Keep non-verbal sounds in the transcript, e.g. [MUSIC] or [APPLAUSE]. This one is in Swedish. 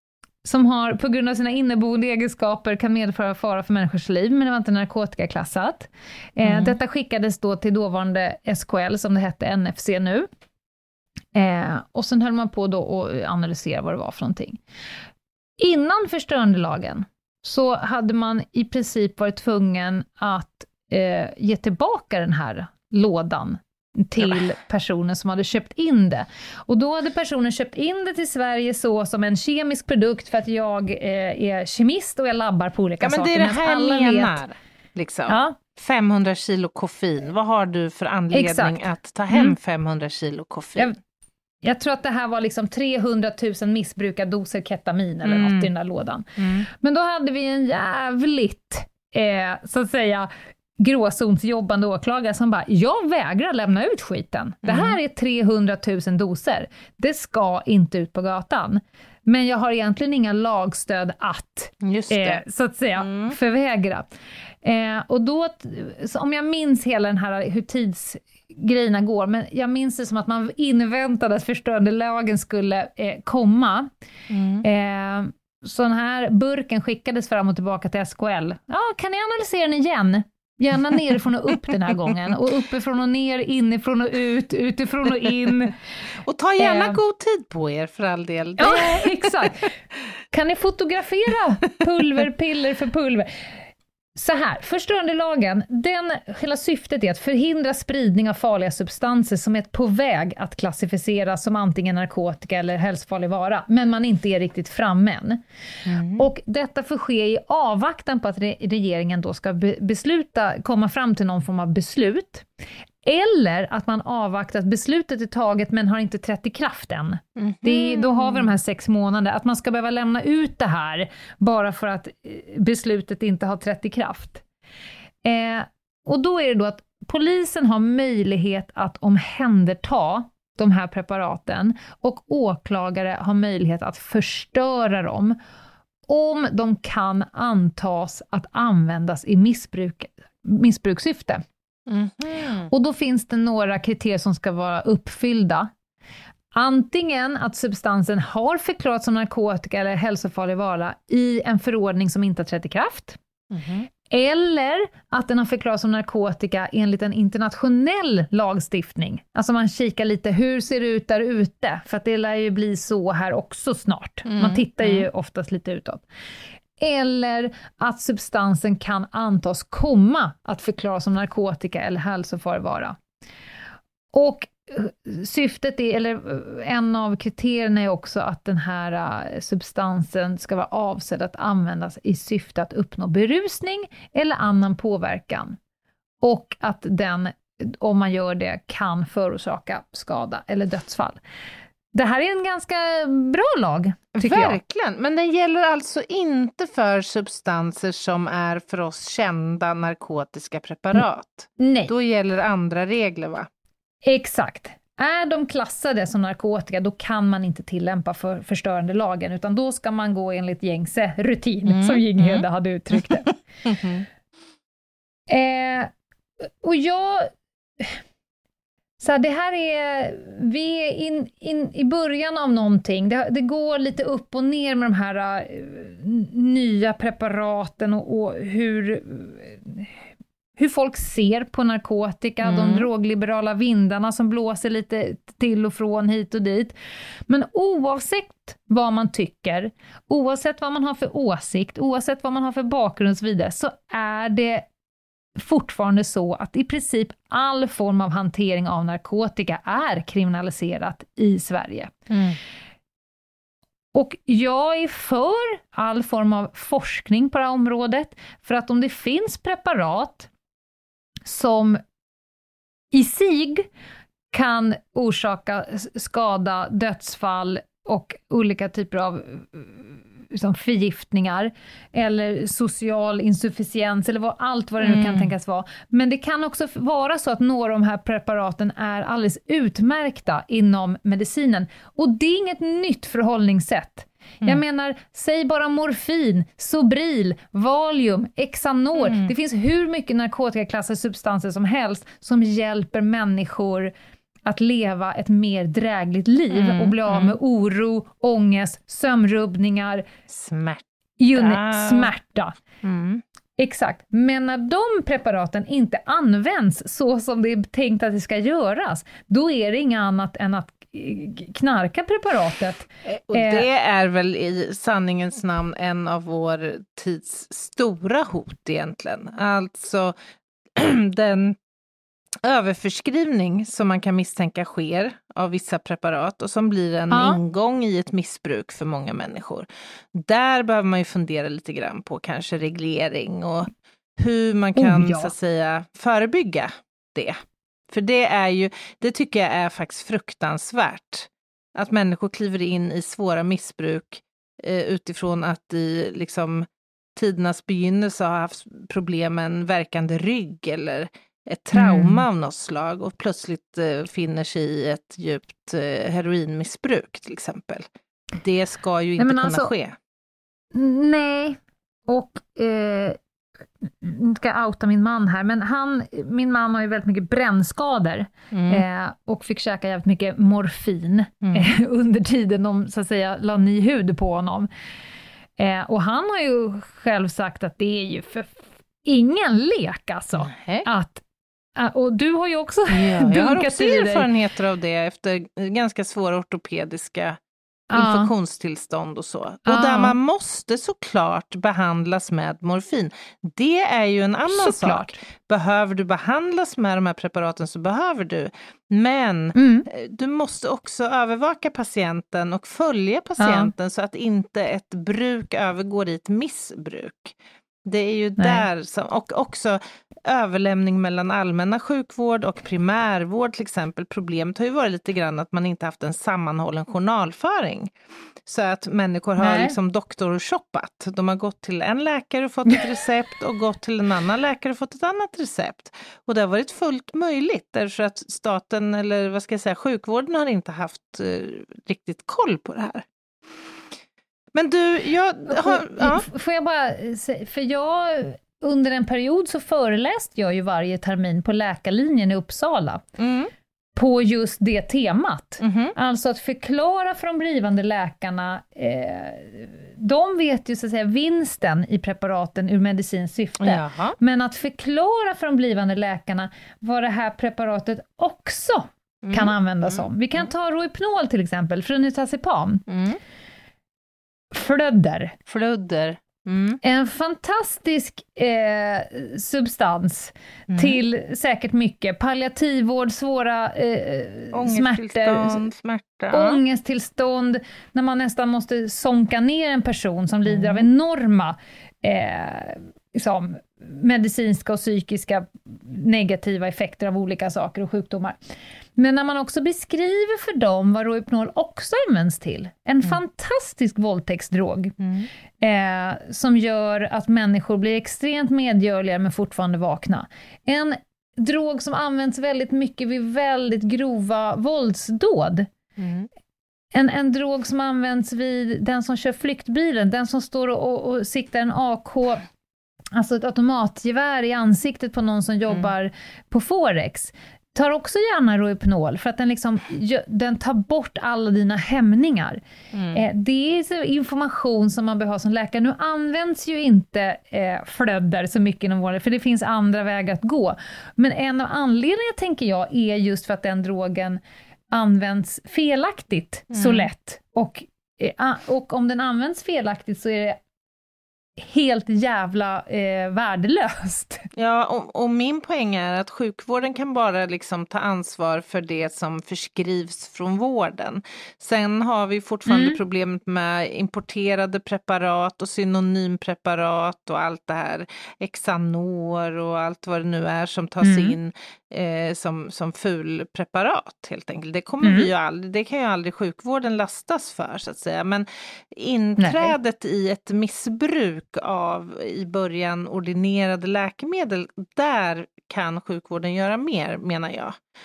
som har, på grund av sina inneboende egenskaper kan medföra fara för människors liv, men det var inte narkotikaklassat. Eh, Mm. Detta skickades då till dåvarande SKL, som det hette, NFC nu. Eh, och sen höll man på då att analysera vad det var för någonting. Innan förstörandelagen så hade man i princip varit tvungen att eh, ge tillbaka den här lådan till personen som hade köpt in det. Och då hade personen köpt in det till Sverige så som en kemisk produkt för att jag eh, är kemist och jag labbar på olika Ja, men saker. det är det här jag menar. Vet, Liksom. ja, 500 kilo koffein, vad har du för anledning Exakt. att ta hem Mm. 500 kilo koffein? jag, jag tror att det här var liksom 300 000 missbrukardoser ketamin eller Mm. något i den där lådan. Mm. Men då hade vi en jävligt, eh, så att säga, gråzonsjobbande åklagare som bara, jag vägrar lämna ut skiten. Det Mm. här är 300 000 doser. Det ska inte ut på gatan. Men jag har egentligen inga lagstöd att, eh, så att säga, Mm. förvägra. Eh, och då, om jag minns hela den här hur tidsgrejerna går, men jag minns det som att man inväntade att förstörandelagen skulle eh, komma. Mm. Eh, så den här burken skickades fram och tillbaka till SKL. Ja, kan ni analysera den igen? Gärna nerifrån och upp den här gången. Och uppifrån och ner, inifrån och ut, utifrån och in. Och ta gärna Eh. god tid på er för all del. Ja, exakt. Kan ni fotografera pulver, piller för pulver? Så här, förstörandelagen, den, hela syftet är att förhindra spridning av farliga substanser som är på väg att klassificeras som antingen narkotika eller hälsofarlig vara, men man inte är riktigt framme än. Och detta får ske i avvaktan på att re- regeringen då ska be- besluta, komma fram till någon form av beslut. Eller att man avvaktar att beslutet är taget men har inte trätt i kraft än. Mhm. Det, är- då har vi de här sex månaderna, att man ska behöva lämna ut det här bara för att eh, beslutet inte har trätt i kraft. Eh, och då är det då att polisen har möjlighet att omhänderta de här preparaten och åklagare har möjlighet att förstöra dem om de kan antas att användas i missbruk, missbrukssyfte. Mhm. Och då finns det några kriterier som ska vara uppfyllda. Antingen att substansen har förklarats som narkotika eller hälsofarlig vara i en förordning som inte har trätt i kraft. Mhm. Eller att den har förklarats som narkotika enligt en internationell lagstiftning. Alltså man kikar lite, hur ser det ut där ute? För att det lär ju bli så här också snart. Mm, Man tittar ju oftast lite utåt. Eller att substansen kan antas komma att förklaras som narkotika eller hälsofarlig vara. Och eh, syftet är, eller eh, en av kriterierna är också att den här eh, substansen ska vara avsedd att användas i syfte att uppnå berusning eller annan påverkan. Och att den, om man gör det, kan förorsaka skada eller dödsfall. Det här är en ganska bra lag, tycker jag. Verkligen, men den gäller alltså inte för substanser som är för oss kända narkotiska preparat. Nej. Då gäller andra regler va? Exakt. Är de klassade som narkotika, då kan man inte tillämpa för förstörande lagen, utan då ska man gå enligt gängse rutin, Mm, som Jinghede mm. hade uttryckt det. [LAUGHS] eh, och jag... Så här, det här är... Vi är in, in, i början av någonting. Det, det går lite upp och ner med de här n- nya preparaten och, och hur, hur folk ser på narkotika, Mm. de drogliberala vindarna som blåser lite till och från hit och dit. Men oavsett vad man tycker, oavsett vad man har för åsikt, oavsett vad man har för bakgrund och så vidare, så är det fortfarande så att i princip all form av hantering av narkotika är kriminaliserat i Sverige. Mm. Och jag är för all form av forskning på det här området, för att om det finns preparat som i sig kan orsaka skada, dödsfall och olika typer av liksom förgiftningar, eller social insufficiens, eller vad, allt vad det nu kan Mm. tänkas vara. Men det kan också vara så att några av de här preparaten är alldeles utmärkta inom medicinen. Och det är inget nytt förhållningssätt. Jag menar, säg bara morfin, Sobril, Valium, Xanor. Mm. Det finns hur mycket narkotikaklassade substanser som helst som hjälper människor att leva ett mer drägligt liv Mm, och bli av mm. med oro, ångest, sömnrubbningar, Smärta. na- smärta. Mm. Exakt, men när de preparaten inte används så som det är tänkt att det ska göras, då är det inget annat än att eh, knarka preparatet. Och Eh. det är väl i sanningens namn en av vår tids stora hot egentligen. Alltså [CLEARS THROAT] den överförskrivning som man kan misstänka sker av vissa preparat och som blir en Ja. ingång i ett missbruk för många människor. Där behöver man ju fundera lite grann på kanske reglering och hur man kan Oh, ja. så att säga förebygga det. För det är ju, det tycker jag är faktiskt fruktansvärt. Att människor kliver in i svåra missbruk eh, utifrån att i liksom tidernas begynnelse har haft problem med en verkande rygg eller ett trauma Mm. av något slag och plötsligt eh, finner sig i ett djupt eh, heroinmissbruk till exempel. Det ska ju inte kunna alltså- ske. Nej, och eh, nu ska jag outa min man här, men han, min man har ju väldigt mycket brännskador Mm. eh, och fick käka jävligt mycket morfin Mm. eh, [LAUGHS] under tiden de så att säga la ny hud på honom. Eh, och han har ju själv sagt att det är ju för ingen lek alltså. Nej. Att, och du har ju också Ja, jag har dunkat också i dig. erfarenheter av det efter ganska svåra ortopediska infektionstillstånd och så. Och där man måste såklart behandlas med morfin. Det är ju en annan Såklart. sak. Behöver du behandlas med de här preparaten så behöver du. Men Mm. eh, du måste också övervaka patienten och följa patienten så att inte ett bruk övergår i ett missbruk. Det är ju Nej. där som, och också överlämning mellan allmänna sjukvård och primärvård till exempel. Problemet har ju varit lite grann att man inte haft en sammanhållen journalföring. Så att människor har Nej. liksom doktorshoppat. De har gått till en läkare och fått ett [LAUGHS] recept och gått till en annan läkare och fått ett annat recept. Och det har varit fullt möjligt därför att staten, eller vad ska jag säga, sjukvården har inte haft eh, riktigt koll på det här. Men du, jag har... Ja. Får jag bara för jag under en period så föreläste jag ju varje termin på läkarlinjen i Uppsala Mm. på just det temat. Mhm. Alltså att förklara för de blivande läkarna, eh, de vet ju så att säga vinsten i preparaten ur medicinskt syfte. Jaha. Men att förklara för de blivande läkarna vad det här preparatet också kan användas om. Vi kan ta Rohypnol till exempel, Flunitrazepam. Mm. Flödder. Fludder. Mm. En fantastisk eh, substans Mm. till säkert mycket. Palliativvård, svåra eh, Ångesttillstånd, smärta. ångesttillstånd, när man nästan måste sonka ner en person som lider av enorma eh, liksom, medicinska och psykiska negativa effekter av olika saker och sjukdomar. Men när man också beskriver för dem vad Rohypnol också används till, en fantastisk våldtäktsdrog, Mm. eh, som gör att människor blir extremt medgörliga men fortfarande vakna. En drog som används väldigt mycket vid väldigt grova våldsdåd. Mm. En, en drog som används vid den som kör flyktbilen, den som står och, och, och siktar en AK, alltså ett automatgevär i ansiktet på någon som jobbar på Forex. Tar också gärna Rohypnol för att den, liksom, den tar bort alla dina hämningar. Eh, det är information som man behöver ha som läkare. Nu används ju inte eh, flödder så mycket inom vården, för det finns andra vägar att gå. Men en av anledningarna, tänker jag, är just för att den drogen används felaktigt så lätt. Och, eh, och om den används felaktigt så är det helt jävla eh, värdelöst. [LAUGHS] Ja, och, och min poäng är att sjukvården kan bara liksom ta ansvar för det som förskrivs från vården. Sen har vi fortfarande Mm. problemet med importerade preparat och synonympreparat och allt det här. Xanor och allt vad det nu är som tas Mm. in eh, som, som fulpreparat helt enkelt. Det kommer Mm. vi ju aldrig, det kan ju aldrig sjukvården lastas för så att säga. Men inträdet i ett missbruk av i början ordinerade läkemedel, där kan sjukvården göra mer menar jag.